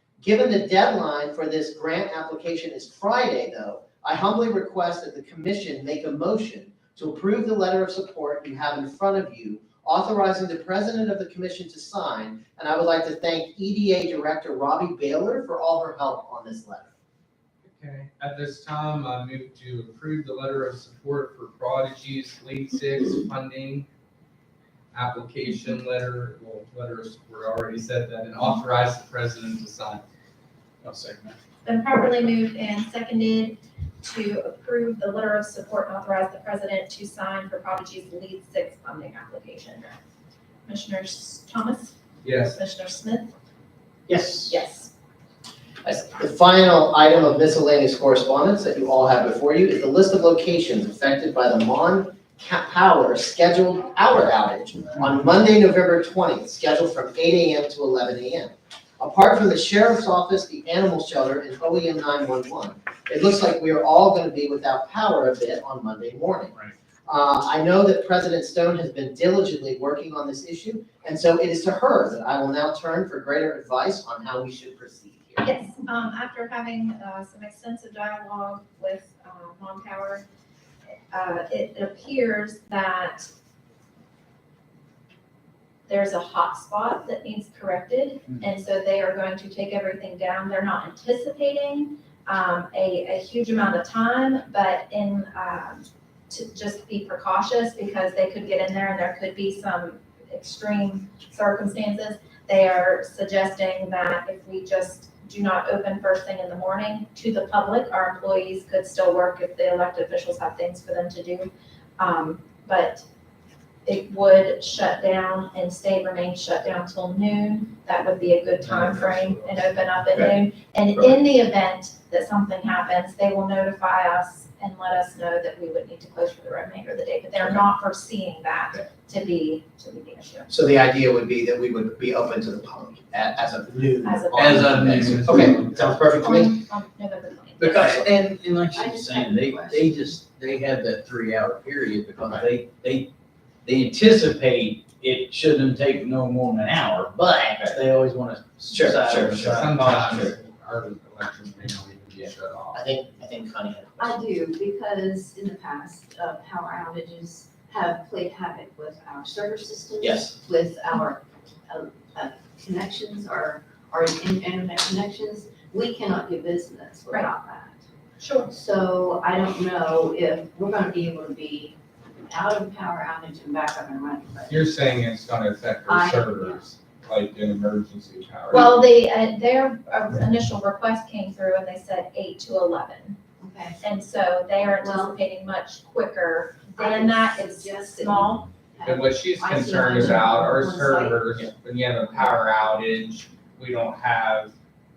Given the deadline for this grant application is Friday, though, I humbly request that the commission make a motion to approve the letter of support you have in front of you, authorizing the president of the commission to sign. And I would like to thank EDA Director Robbie Baylor for all her help on this letter. Okay, at this time, I move to approve the letter of support for Prodigy's Lean Six funding application letter, well, letter of support, I already said that, and authorize the president to sign. I'll second that. Been properly moved and seconded to approve the letter of support and authorize the president to sign for Prodigy's Lead Six funding application. Commissioner S- Thomas? Yes, Commissioner Smith? Yes. Yes. As The final item of miscellaneous correspondence that you all have before you is the list of locations affected by the Mon Ca- Power scheduled power outage on Monday, November 20th, scheduled from 8 AM to 11 AM. Apart from the sheriff's office, the animal shelter, and E OEM 911, it looks like we are all going to be without power a bit on Monday morning. Right. Uh, I know that President Stone has been diligently working on this issue, and so it is to her that I will now turn for greater advice on how we should proceed here. Yes, um, after having, uh, some extensive dialogue with, uh, Mom Power, uh, it appears that there's a hotspot that needs corrected, and so they are going to take everything down. They're not anticipating, um, a, a huge amount of time, but in, um, to just be precautious because they could get in there and there could be some extreme circumstances they are suggesting that if we just do not open first thing in the morning to the public, our employees could still work if the elected officials have things for them to do. Um, but it would shut down and stay, remain shut down till noon. That would be a good time frame and open up at noon. And in the event that something happens, they will notify us and let us know that we would need to close for the remainder of the day. But they're not foreseeing that to be, to be the issue. So the idea would be that we would be open to the public a- as of noon. As of- on As of next- noon. Okay, sounds perfect to me. On, on November twentieth. Because, and, and like I she was just saying, have a they, question. they just, they have that three-hour period because they, they, they anticipate it shouldn't take no more than an hour, but they always want to. Sure, sure, but sure. sometimes our election may not even be shut off. I think, I think Connie had a I question. do, because in the past, uh, power outages have played havoc with our server systems. Yes. With our, uh, uh, connections, our, our in- internet connections, we cannot do business without that. Sure. So I don't know if we're gonna be able to be out of power outage and back up and running, but You're saying it's gonna affect I- our servers, like in emergency power. Well, the, uh, their uh, initial request came through and they said eight to eleven. okay. And so they are Well- anticipating much quicker I than that. It's suggest that we small. And have- what she's I see concerned that. about are On site. servers, when you have a power outage, we don't have,